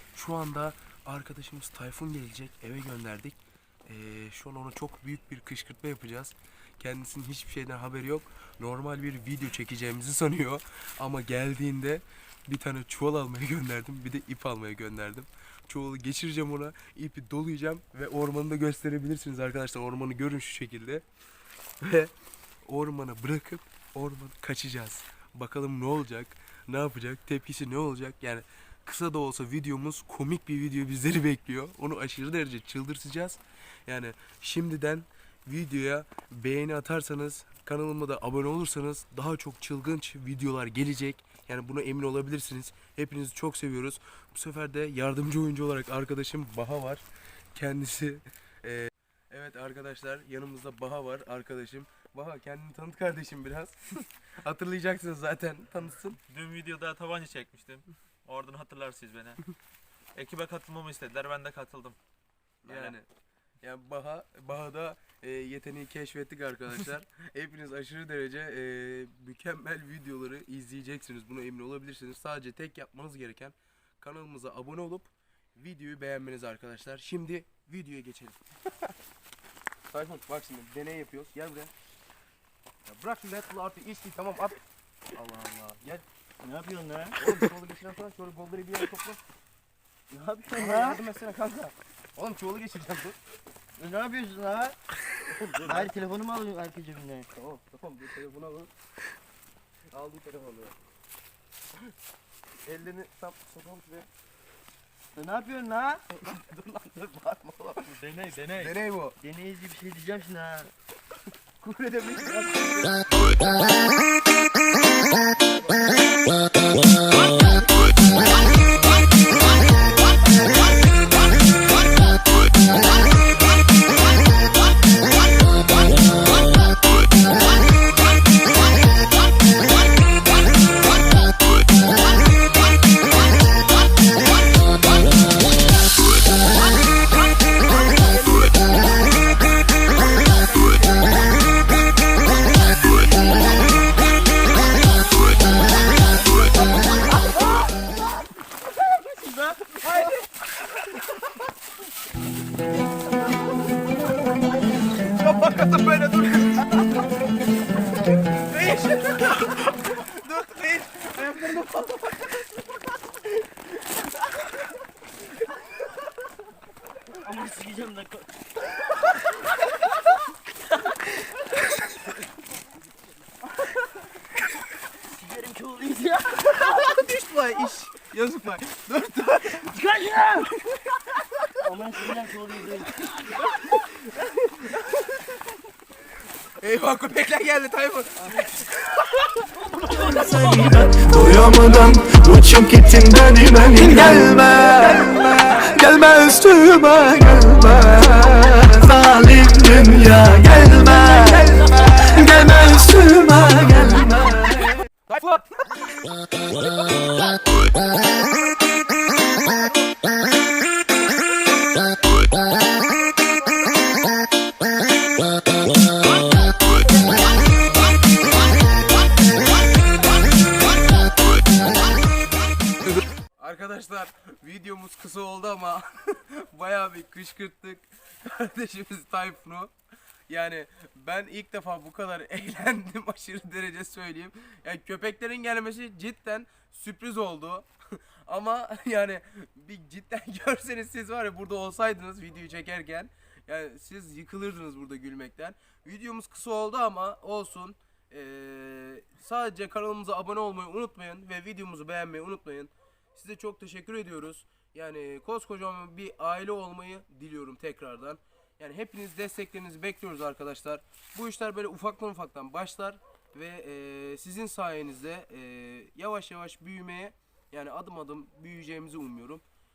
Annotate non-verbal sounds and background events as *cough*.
Şu anda arkadaşımız Tayfun gelecek. Eve gönderdik. Ee, şu an ona çok büyük bir kışkırtma yapacağız. Kendisinin hiçbir şeyden haberi yok. Normal bir video çekeceğimizi sanıyor. Ama geldiğinde bir tane çuval almaya gönderdim. Bir de ip almaya gönderdim. Çuvalı geçireceğim ona. ipi dolayacağım ve ormanı da gösterebilirsiniz arkadaşlar. Ormanı görün şu şekilde. Ve ormana bırakıp ormanı kaçacağız. Bakalım ne olacak, ne yapacak, tepkisi ne olacak. Yani kısa da olsa videomuz komik bir video bizleri bekliyor. Onu aşırı derece çıldırtacağız. Yani şimdiden videoya beğeni atarsanız, kanalıma da abone olursanız daha çok çılgınç videolar gelecek. Yani buna emin olabilirsiniz. Hepinizi çok seviyoruz. Bu sefer de yardımcı oyuncu olarak arkadaşım Baha var. Kendisi eee, Evet arkadaşlar yanımızda Baha var arkadaşım. Baha kendini tanıt kardeşim biraz. *laughs* Hatırlayacaksınız zaten tanıtsın. Dün videoda tabanca çekmiştim. Oradan hatırlarsınız beni. *laughs* Ekibe katılmamı istediler. Ben de katıldım. Böyle. Yani yani Baha Baha'da e, yeteneği keşfettik arkadaşlar. *laughs* Hepiniz aşırı derece e, mükemmel videoları izleyeceksiniz. Buna emin olabilirsiniz. Sadece tek yapmanız gereken kanalımıza abone olup videoyu beğenmeniz arkadaşlar. Şimdi videoya geçelim. Tayfun bak şimdi deney yapıyoruz. Gel buraya. Ya bırak şimdi Red artık içti tamam at. Allah Allah. Gel. Ne yapıyorsun lan? Oğlum çuvalı geçiren sonra şöyle golleri bir yere topla. Ne yapıyorsun lan? yardım etsene kanka. Oğlum çuvalı geçireceğim dur. Ne yapıyorsun lan? Hayır telefonumu alın arka cebimden. Tamam tamam bir telefonu alın. Aldım telefonu. Ellerini tam sokalım şuraya. Ne yapıyorsun lan? *laughs* dur lan *laughs* dur bağırma oğlum. Deney deney. Deney bu. Deneyici bir şey diyeceğim şimdi ha. Kure demiş. Bakın De. Sikerim çoğuluyuz ya. düştü lan iş. Yazık lan. Dur dur. Çıkar şunu. Ama sikeceğim çoğuluyuz. Eyvah köpekler geldi Tayfun. Doyamadan uçup gittin benim gelme Gelme üstüme gelme Zalim dünya gelme Gelme üstüme gelme *laughs* Arkadaşlar videomuz kısa oldu ama *laughs* bayağı bir kışkırttık *laughs* kardeşimiz Tayfun'u. Yani ben ilk defa bu kadar *laughs* eğlendim aşırı derece söyleyeyim. Yani köpeklerin gelmesi cidden sürpriz oldu. ama yani bir cidden görseniz siz var ya burada olsaydınız videoyu çekerken yani siz yıkılırdınız burada gülmekten. Videomuz kısa oldu ama olsun. Ee, sadece kanalımıza abone olmayı unutmayın ve videomuzu beğenmeyi unutmayın. Size çok teşekkür ediyoruz. Yani koskocaman bir aile olmayı diliyorum tekrardan. Yani hepiniz desteklerinizi bekliyoruz arkadaşlar. Bu işler böyle ufaktan ufaktan başlar ve e, sizin sayenizde e, yavaş yavaş büyümeye yani adım adım büyüyeceğimizi umuyorum.